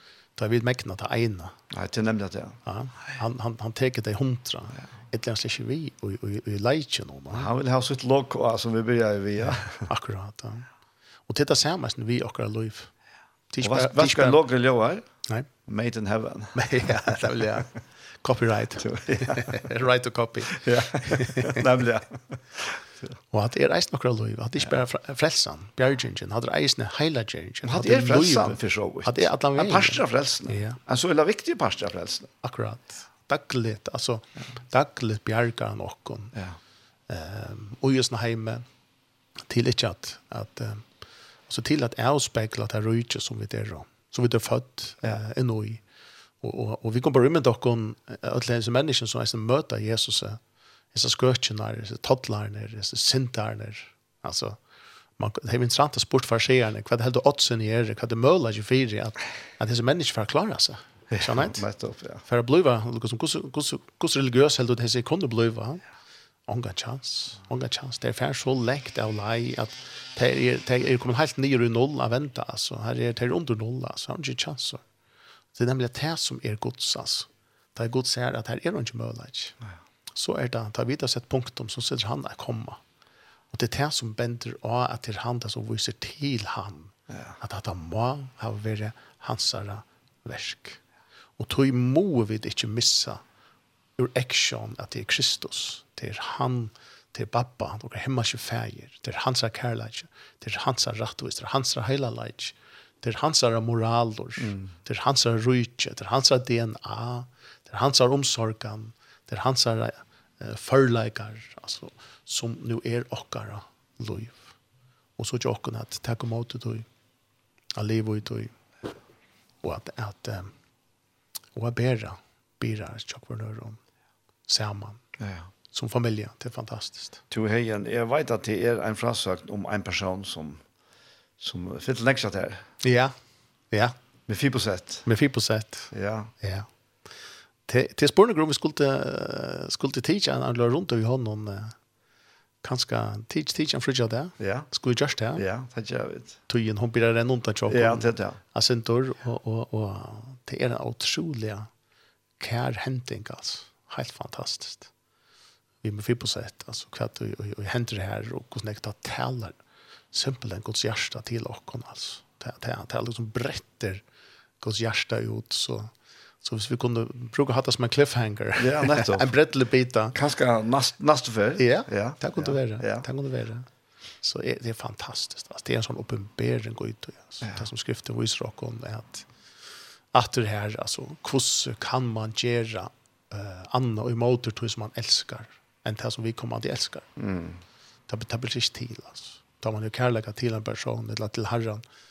Da er vi megnet til ene. Nei, til nemlig det. Ja. Han, han, han teker de hundra Ja ett läs inte vi och och och leitchen om. Han vill ha sitt lock alltså vi börjar vi ja. Akkurat. Ja. Och titta sammas när vi och våra liv. Vad vad ska logga leva? Nej. Made in heaven. ja, det vill jag. Copyright. right to copy. Ja. Nämligen. Og at er eisen akkurat loiv, at ikke bare frelsan, bjergjengjen, hadde eisen heilagengjen, hadde er frelsen, for så vidt. Hadde er at han vei. En parster av frelsen. Ja. En så veldig viktig parster av frelsen. Akkurat dagligt alltså dagligt bjärkar han ja. ehm och just när hemme till ett chat att um, alltså till att avspegla det här som vi det då som vi det fött eh äh, i och och och vi kommer rymma dock om att läsa människan som är möta Jesus så skörtjena så toddlarna så syndarna alltså man det är intressant att sport för sig när vad det helt oddsen är vad det möjligt för att att det så människor förklarar sig. Så nej. Nettopp, ja. För att bliva, Lucas, hur hur religiös helt det sig kunde bliva. Onga chans, onga chans. Det är fair så läkt av lie att det är det är kommer helt ner i noll att vänta alltså. Här är det under noll alltså. Har inte chans så. Det är nämligen det som är gods, alltså. Det är gods är att här är det inte möjligt. Ja. Så är det att vi sett punktum som sätter han att komma. Och det är det som bänder av att det är han som viser till han. Ja. Att han må ha varit hans verk. Og tog må vi ikke missa ur action at det er Kristus, det er han, det er babba, det er hemma ikke feir, det er hans kærleik, det er hans rattvis, det er hans heilaleik, det er hans moraler, det er hans rujtje, det er hans DNA, det er hans omsorgan, det er hans uh, förleikar, altså, som nu er okkara liv. Og så tjokken at takk om åtet og a liv og i tog, og at, at um, og er bedre bidrar tjokkvernører om sammen. Ja, ja. Som familie, det er fantastisk. To heien, jeg vet at det er en frasøkt om en person som, som fyller nekst her. Ja, ja. Med fiposett. Med fiposett. Ja. Ja. Til, til spørsmålet om vi skulle, skulle tidsja en annerledes rundt over hånden, kanske teach teach and fridge där. Ja. Skulle just där. Ja, det gör vi. Tog en hon blir den undan chock. Ja, det där. Asentor och och och det är en otrolig care hunting alltså. Helt fantastiskt. Vi med på sätt alltså kvart och och händer det här och hur snägt att tälla simpelt en Guds hjärta till och kon alltså. Det det det liksom brätter Guds hjärta ut så Så hvis vi kunde bruka det som en cliffhanger. Ja, nettopp. en brettelig bita. Kanske nast, neste för. Ja, ja. det kunne ja, være. Ja. Det kunne være. Så är, det er fantastiskt. Altså, det är en sån oppenbering gå ut. Alltså. Ja. Det som skriften viser och om är att att det här, alltså, hur kan man gjøre uh, anna och imot till som man älskar än det som vi kommer att älska. Mm. Det, det blir ikke til, altså. Da man jo kærlighet till en person eller till herren,